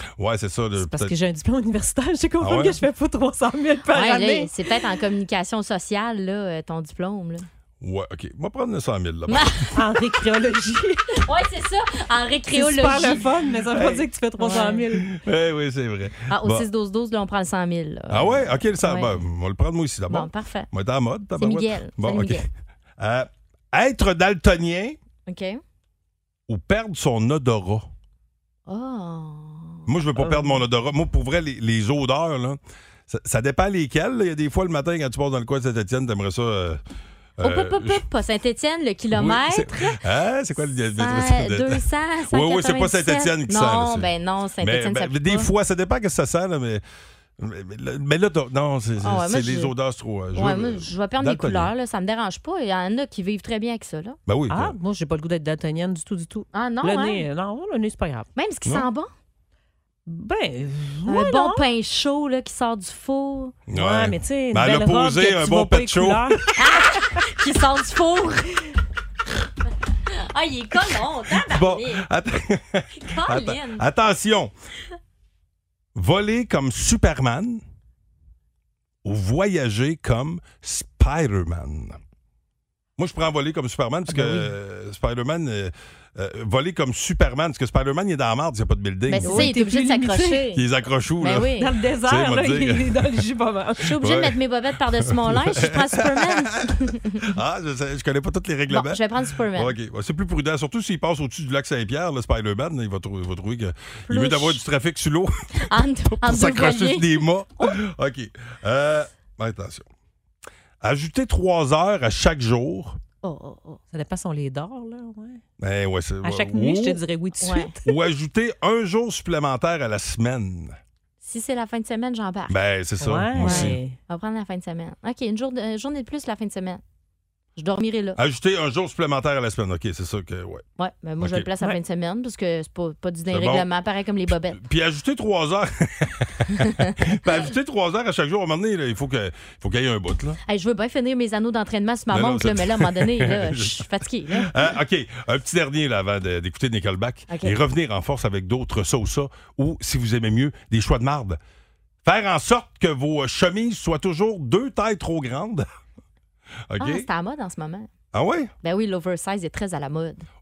Ouais, c'est ça là, Parce peut-être- que j'ai un diplôme universitaire, j'ai compris Ah ouais? que je fais pas 300 000 par Ouais, là, année. c'est peut-être en communication sociale, là, euh, ton diplôme. Là. Ouais, OK. On va prendre le 100 000 là. en récréologie. ouais, c'est ça, en C'est récréologie. super le fun, mais ça veut pas Hey. dire que tu fais 300 000. Eh oui, c'est vrai. Ah, au Bon. 6-12-12, là, on prend le 100 000. là. Ah ouais, OK, le 100 Euh, Ouais. ben, on va le prendre moi aussi d'abord. Bon, parfait. On va être en mode C'est tabarouette. Miguel. Bon, Salut, OK. Miguel. Euh, être daltonien OK. Euh, ou perdre son odorat. Oh. Moi, je veux pas Ah. perdre mon odorat. Moi, pour vrai, les, les odeurs, là, ça, ça dépend lesquelles. là. Il y a des fois, le matin, quand tu passes dans le coin de Saint-Étienne, t'aimerais ça... euh, Oh, euh, pop, pop, pop, pas Saint-Étienne, le kilomètre. Hein? c'est quoi le... le- Cent- le- 200, Oui, oui, c'est pas 197. Saint-Étienne qui Non, sent. là, c'est- ben non, Saint-Étienne, Mais, ça ben, pue Des pas. fois, ça dépend que ça sent, là, mais... Mais, mais- mais là, t'as- non, c'est c'est- Ah ouais, moi, c'est les je- odeurs, c'est trop... euh, je ouais, veux- moi, je vais perdre dans les le collier. couleurs, là, ça me dérange pas. Il y en a qui vivent très bien avec ça. Là. Ben oui. Ah, ben- moi, j'ai pas le goût d'être daltonienne du tout, du tout. Ah non, Le hein? nez, euh, non, le nez, c'est pas grave. Même ce qui Non. sent bon. Ben, Un ouais, bon non. pain chaud là, qui sort du four. Ouais, Ouais. mais tu sais, une Ben, elle a belle robe posé que tu un vois bon pas pet les show. couleurs. qui sort du four. ah, il est collant, Bon, tabarnak. atta- atta- Colin. attention. Voler comme Superman ou voyager comme Spider-Man. Moi, je prends voler comme Superman Ah, ben parce que euh, Spider-Man. euh, euh, voler comme Superman parce que Spider-Man, il est dans la marde, il n'y a pas de building. Ben, c'est ça, il est obligé de s'accrocher. Il les accroche où, Ben là? oui. Dans le Tu sais, désert, il là, m'a dit- il est dans le jus pas mal. Je suis obligée de Ouais. mettre mes bobettes par-dessus mon linge. Je prends Superman. Ah, je, sais- je connais pas tous les règlements. Bon, je vais prendre Superman. OK. Ouais, C'est plus prudent, surtout s'il passe au-dessus du lac Saint-Pierre, le Spider-Man, il va, trou- il va trouver qu'il est mieux Plouche. d'avoir du trafic sur l'eau En, en Oh. pour deux s'accrocher voiliers. sur des mâts. OK. Euh, attention. Ajouter trois heures à chaque jour. Oh, oh, oh. Ça dépend si on les dort, là, ouais. Ben ouais, c'est- À chaque ou- nuit, je te dirais oui tout de Ouais. suite. Ou ajouter un jour supplémentaire à la semaine. Si c'est la fin de semaine, j'embarque. Ben, c'est ça. Ouais. moi aussi. Ouais. On va prendre la fin de semaine. OK, une, jour- une journée de plus la fin de semaine. Je dormirai là. Ajouter un jour supplémentaire à la semaine. OK, c'est ça que. Ouais. Ouais, mais moi, je OK. le place à la fin de semaine parce que c'est pas, pas du C'est bon. règlement, pareil comme les bobettes. Puis ajouter trois heures. Puis ajouter trois heures à chaque jour, à un moment donné, là, il faut que- il faut qu'il y ait un bout. Là. Hey, je veux bien finir mes anneaux d'entraînement sur ma Non, non, montre, là, c'est- mais là, à un moment donné, là, je suis fatiguée. là. Euh, OK, un petit dernier là, avant de- d'écouter Nickelback OK. et revenir en force avec d'autres ça ou, si vous aimez mieux, des choix de marde. Faire en sorte que vos chemises soient toujours deux tailles trop grandes. OK? Ah, c'est à la mode en ce moment. Ah ouais? Ben oui, l'oversize est très à la mode.